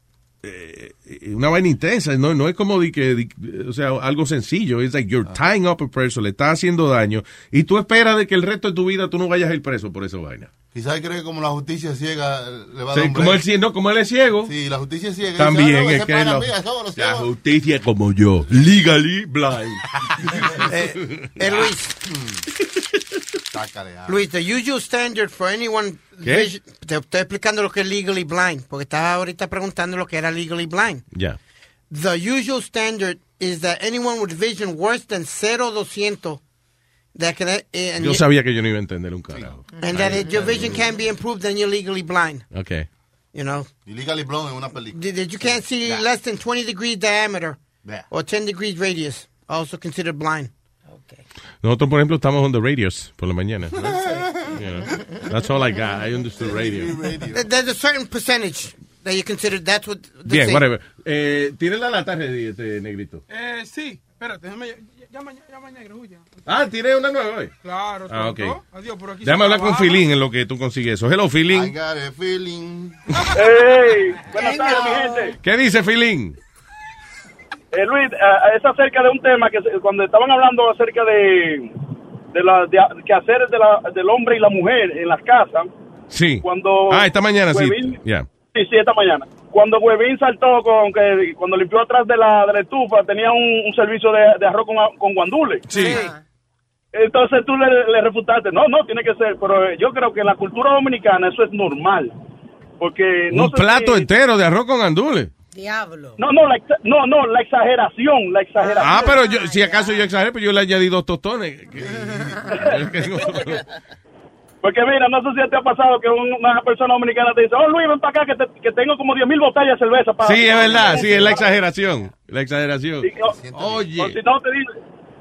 eh, una vaina intensa, no, no es como de que, de- o sea, algo sencillo, es like you're tying up a person, le está haciendo daño, y tú esperas de que el resto de tu vida tú no vayas a ir preso por esa vaina. Quizás cree que como la justicia ciega le va a Sí, dar un como break. él cie- no, como él es Pues ciego. Sí, la justicia ciega. dice, También "Ah, no, es ese que pana no. mío, somos los La ciegos". justicia como yo, legally blind. Eh, eh, Luis. ah. Luis, the usual standard for anyone. ¿Qué? vision- Te estoy explicando lo que es legally blind, porque estaba ahorita preguntando lo que era legally blind. Ya. The usual standard is that anyone with vision worse than 0,200 that can, eh, and, Yo y- sabía que yo no iba a entender un carajo. and that if your vision can be improved, then you're legally blind. Ok. You know. Legally Blonde es una película. That that you can't see less than 20 degrees diameter Yeah. or 10 degrees radius, also considered blind. Nosotros, por ejemplo, estamos on the radios por la mañana. You know, that's all I got. I understood radio. There- There's a certain percentage that you consider that's what. the Bien, thing. whatever. Eh, Tiene la lata, ready, este negrito. Eh, sí, espérate, déjame. Llama, llama, negro, huya. Ah, tiene una nueva hoy. Claro, Ah, ok. tonto. Adiós, por aquí. se Déjame hablar con trabaja. Filín en lo que tú consigues eso. Hello, I Filín. got a feeling. ¡Ey! Buenas tardes, mi gente. ¿Qué dice Filín? Eh, Luis, eh, es acerca de un tema que se- cuando estaban hablando acerca de, de la de quehaceres de la- del hombre y la mujer en las casas. Sí. Cuando Ah, esta mañana sí. Huevín- Ya. Sí, sí, esta mañana. Cuando Huevín saltó, con que cuando limpió atrás de la, de la estufa, tenía un, un servicio de, de arroz con, a- con guandules. Sí. Entonces tú le, le refutaste, no, no, tiene que ser, pero eh, yo creo que en la cultura dominicana eso es normal. Porque no Un sé plato si- entero de arroz con andules. Diablo. No, no, la, exa- no, no, la exageración, la exageración. Ah, pero yo, si acaso yo exagero, pues yo le añadí dos tostones. Porque mira, no sé si te ha pasado que un- una persona dominicana te dice, oh Luis, ven para acá que, te- que tengo como 10 mil botellas de cerveza. Para Sí, es verdad, sí, es la exageración. La exageración. Oye. si no te dicen,